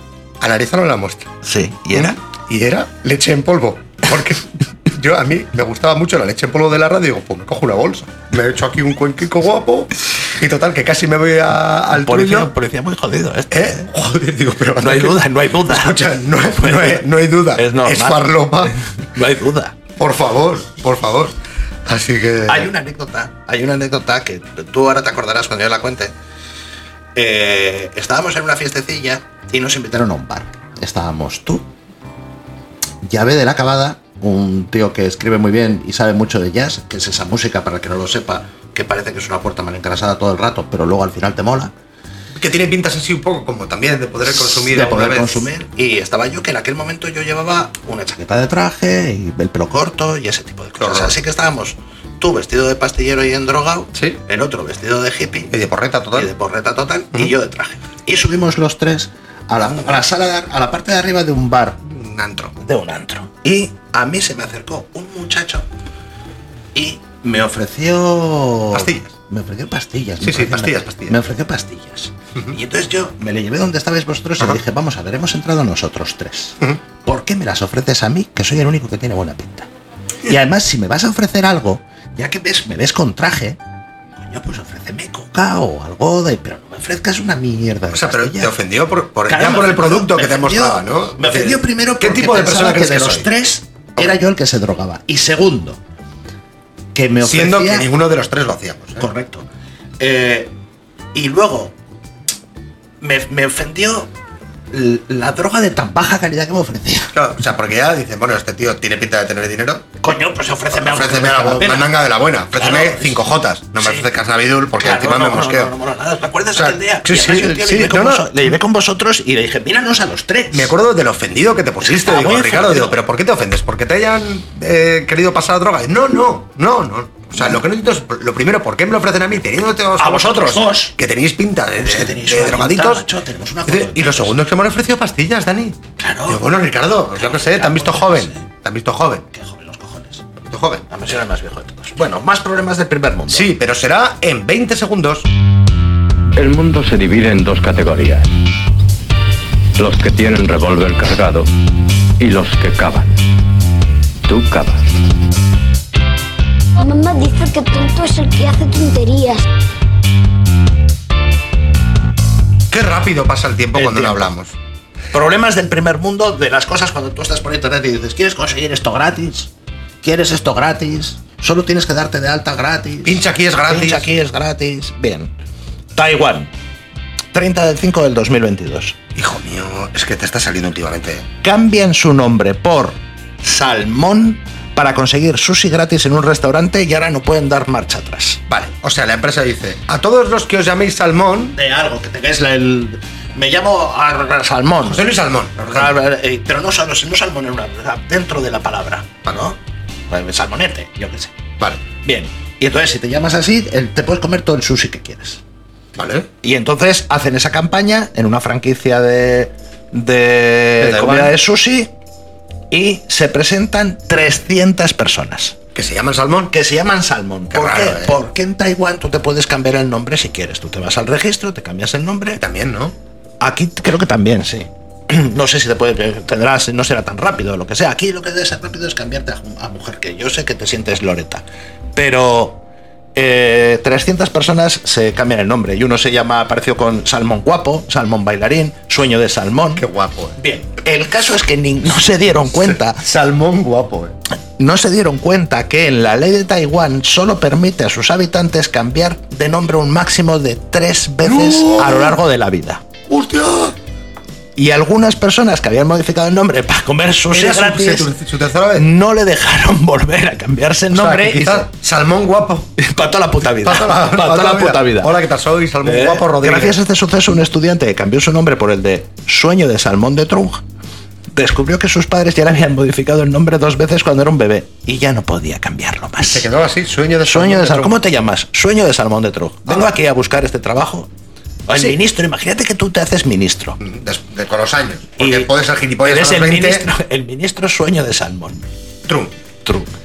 Analizaron la muestra. Sí. ¿Y era? Y era leche en polvo. Porque yo a mí me gustaba mucho la leche en polvo de la radio. Digo, pues me cojo una bolsa. Me he hecho aquí un cuenquico guapo. Y total, que casi me voy a- al Policía, tuyo. un policía muy jodido este. ¿Eh? Joder, digo, pero No hay que- duda, no hay duda. Escucha, no, hay- no hay, no hay duda. Es normal. farlopa. No hay duda. Por favor, por favor. Así que. Hay una anécdota, hay una anécdota que tú ahora te acordarás cuando yo la cuente, eh, estábamos en una fiestecilla y nos invitaron a un bar. Estábamos tú, Llave de la Cabada, un tío que escribe muy bien y sabe mucho de jazz, que es esa música, para el que no lo sepa, que parece que es una puerta mal encarasada todo el rato, pero luego al final te mola. Que tiene pintas así un poco como también de poder consumir. de alguna poder vez. consumir. Y estaba yo que en aquel momento yo llevaba una chaqueta de traje y el pelo corto y ese tipo de Qué cosas. horror. Así que estábamos tú vestido de pastillero y endrogado, Sí. el otro vestido de hippie Y de porreta total. y de porreta total y yo de traje. Y subimos los tres a la, a la sala, de- a la parte de arriba de un bar, Un antro. de un antro. Y a mí se me acercó un muchacho y me ofreció Pastillas. Me ofreció pastillas. Sí, me sí, ofreció- pastillas, pastillas. Me ofreció pastillas. Y entonces yo me le llevé donde estabais vosotros y le dije, vamos a ver, hemos entrado nosotros tres. ¿Por qué me las ofreces a mí, que soy el único que tiene buena pinta? Y además, si me vas a ofrecer algo, ya que ves, me ves con traje, coño, pues ofréceme coca o algo de... Pero no me ofrezcas una mierda de O sea, pero pastillas. te ofendió por, por, Claro, ya me por el ofendió, producto me que te hemos ofendió. dado, ¿no? Me ofendió primero ¿Qué porque tipo de persona pensaba crees que que de los soy? tres era yo el que se drogaba. Y segundo, que me ofrecía... Siendo que ninguno de los tres lo hacíamos. ¿eh? Correcto. Eh, y luego me, me ofendió l- la droga de tan baja calidad que me ofrecía. Claro, o sea, porque ya dicen, bueno, este tío tiene pinta de tener dinero. Coño, pues ofréceme algo. que Ofréceme merezca la algo, pena. mandanga de la buena. Ofréceme Claro, 5 jotas. No me sí. ofrezcas Navidul porque Claro, encima no, me no, mosqueo. no, no, no, nada. ¿Te acuerdas O sea, aquel día? sí, Y además sí, yo, tío, sí, le, llevé con no, no. vos- le llevé con vosotros y le dije, míranos a los tres. Me acuerdo del ofendido que te pusiste. Estaba Digo, Ah, muy Ricardo, ofendido. digo, ¿pero por qué te ofendes? ¿Porque te hayan eh, querido pasar drogas? No, no, no, no. O sea, lo que no entiendo es, lo primero, ¿por qué me lo ofrecen a mí teniéndote A vosotros dos. Que tenéis pinta de, Es que de- tenéis de una pinta, drogaditos. macho, tenemos una Dice, foto y lo juntos. segundo es que me han ofrecido pastillas, Dani. Claro. Digo, bueno, Ricardo, pues yo qué sé, te han visto Claro, joven. sí. Te han visto joven. Qué joven los cojones. Te han visto joven. A era el más viejo de todos. Bueno, más problemas del primer mundo. Sí, pero será en 20 segundos. El mundo se divide en dos categorías. Los que tienen revólver cargado y los que cavan. Tú cavas. Mamá dice que tonto es el que hace tonterías. Qué rápido pasa el tiempo El cuando no tiempo. hablamos. Problemas del primer mundo de las cosas cuando tú estás por internet y dices, ¿quieres conseguir esto gratis? ¿Quieres esto gratis? Solo tienes que darte de alta gratis. Pincha aquí es gratis. Pincha aquí es gratis. Bien. Taiwán. 30 del 5 del 2022. Hijo mío, es que te está saliendo últimamente. ¿eh? Cambian su nombre por Salmón para conseguir sushi gratis en un restaurante y ahora no pueden dar marcha atrás. Vale, o sea, la empresa dice, a todos los que os llaméis Salmón, De algo que tengáis la- el... Me llamo Ar- Salmón. José Luis Salmón, Ah, eh, Pero no, sal- no salmón en una, dentro de la palabra. Ah, ¿no? Eh, Salmonete, yo qué sé. Vale, Bien. Y entonces, si te llamas así, el- te puedes comer todo el sushi que quieres. vale. Y entonces hacen esa campaña en una franquicia de, de, Taiwán. comida de sushi y se presentan 300 personas Que se llaman Salmón, que se llaman Salmon. Qué ¿Por raro, qué? eh. Porque en Taiwán tú te puedes cambiar el nombre si quieres. Tú te vas al registro, te cambias el nombre. también, ¿no? Aquí creo que también, sí. No sé si te puede, tendrás, no será tan rápido o lo que sea. Aquí lo que debe ser rápido es cambiarte a, a mujer, que yo sé que te sientes Loreta. Pero eh, 300 personas se cambian el nombre y uno se llama, apareció con Salmón Guapo, Salmón Bailarín, Sueño de Salmón. Qué guapo, eh. Bien, el caso es que ni- no se dieron cuenta Salmón guapo, eh. no se dieron cuenta que en la ley de Taiwán solo permite a sus habitantes cambiar de nombre un máximo de tres veces a lo largo de la vida. Y algunas personas que habían modificado el nombre para comer sushi Era su, gratis su- su tercera vez. no le dejaron volver a cambiarse el O sea, nombre que quizás Salmón guapo. y para toda la puta vida. Pa' toda la puta vida. Hola, ¿qué tal? Soy Salmón Eh, guapo Rodríguez. Gracias a este suceso, un estudiante que cambió su nombre por el de Sueño de Salmón de Trung descubrió que sus padres ya le habían modificado el nombre dos veces cuando era un bebé y ya no podía cambiarlo más. Se quedó así, sueño de Sueño de Trump. Salmón. ¿Cómo te llamas? Sueño de Salmón de Trug. Vengo aquí a buscar este trabajo. Oye, Sí. ministro, imagínate que tú te haces ministro. Des- de- con los años. Porque Y puedes ser gilipollas eres a los el 20. ministro, el ministro Sueño de Salmón. Trump. Trug.